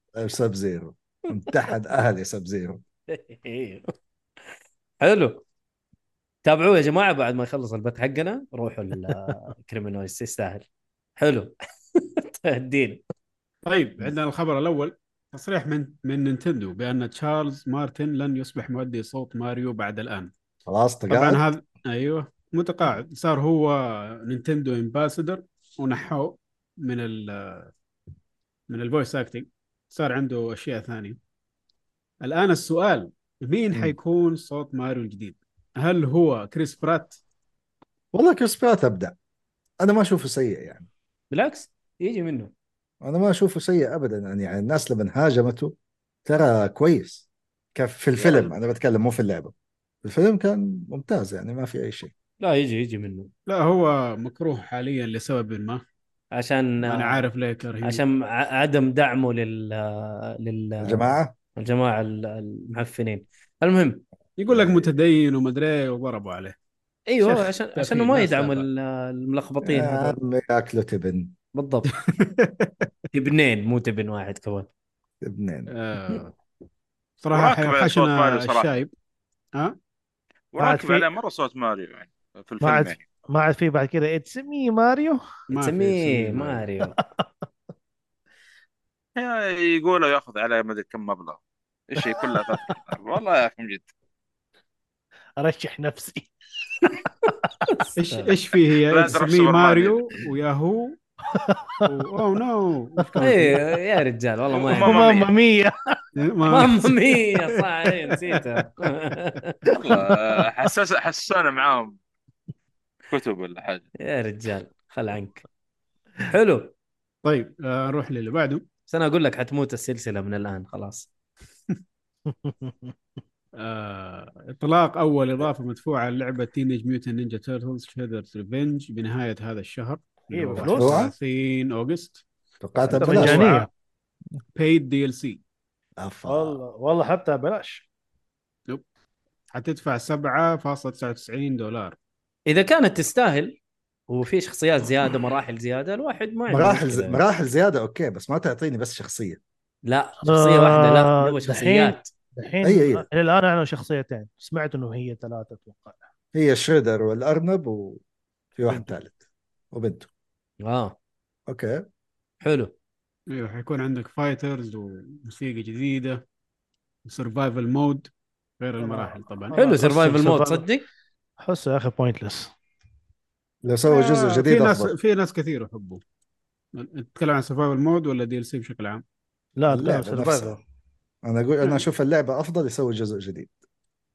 سب زيرو امتحن اهلي سب زيرو إيه. حلو تابعوه يا جماعه بعد ما يخلص البث حقنا روحوا الكريمينويست يستاهل حلو تهدينا طيب عندنا الخبر الاول تصريح من من نينتندو بان تشارلز مارتن لن يصبح مؤدي صوت ماريو بعد الان خلاص طبعا تقاعد هذا ايوه متقاعد صار هو نينتندو امباسدر ونحوه من ال من الفويس اكتنج صار عنده اشياء ثانيه الان السؤال مين مم. حيكون صوت ماريو الجديد؟ هل هو كريس برات؟ والله كريس برات ابدع انا ما اشوفه سيء يعني بالعكس يجي منه انا ما اشوفه سيء ابدا يعني الناس لما هاجمته ترى كويس كان في الفيلم انا بتكلم مو في اللعبه الفيلم كان ممتاز يعني ما في اي شيء لا يجي يجي منه لا هو مكروه حاليا لسبب ما عشان انا عارف ليه كرهين عشان ع- عدم دعمه لل لل الجماعه الجماعه ال- المعفنين المهم يقول لك متدين ومدري وضربوا عليه ايوه شيخ عشان تأثير عشان ما ناس يدعموا تابع. ال- الملخبطين يا آه. هذول. عمي ياكلوا تبن بالضبط تبنين مو تبن واحد كمان تبنين آه. مراقب صراحه على صوت ماريو حاشنا صراحة. الشايب بعد وراكب في- عليه مره صوت ماريو يعني في الفيلم بعد- يعني ما عاد في بعد كذا اتس مي ماريو ما في تسميه اسم ماريو. ماريو يا- يقولوا ياخذ يعني. عليه ما ادري كم مبلغ ايش هي كلها فاتحة. والله يا اخي من جد ارشح نفسي ايش ايش فيه هي لا تروح اسمي سوبر ماريو وياهو اوه نو وش كمان ايه فيه؟ يا رجال والله ما ماما يعني. ماما مية ما- ماما مية صح إيه، نسيتها والله حسس حسونا معاهم كتب ولا حاجه يا رجال خل عنك حلو طيب آه، نروح للي بعده بس انا اقول لك حتموت السلسله من الان خلاص آه، اطلاق اول اضافه مدفوعه للعبه تينيج ميوتن نينجا تيرتلز شيدرز ريفنج بنهايه هذا الشهر إيه، اللي هو بفلوس؟ 30 اوغست توقعتها طب ببلاش مجانية. مجانيه بيد دي ال سي أفا. والله والله حتى بلاش حتدفع 7.99 دولار اذا كانت تستاهل وفي شخصيات زياده مراحل زياده الواحد ما عنده مراحل مشكلة. ز... مراحل زياده اوكي بس ما تعطيني بس شخصيه لا شخصيه واحده لا هو آه، شخصيات الحين أي- أي. الى الان اعلنوا شخصيتين سمعت انه هي ثلاثه اتوقع هي شريدر والارنب وفي واحد ثالث وبنته اه اوكي حلو ايوه حيكون عندك فايترز وموسيقى جديده وسرفايفل مود غير المراحل طبعا والله آه، حلو قصة سرفايفل مود survival. تصدق احسه يا اخي بوينتلس لو سووا آه، جزء في جديد ناس افضل في ناس كثير يحبوه تتكلم عن سرفايفل مود ولا دي ال سي بشكل عام لا اللعبة اتكلم نفسها. سرفايفل انا اقول انا اشوف اللعبه افضل يسوي جزء جديد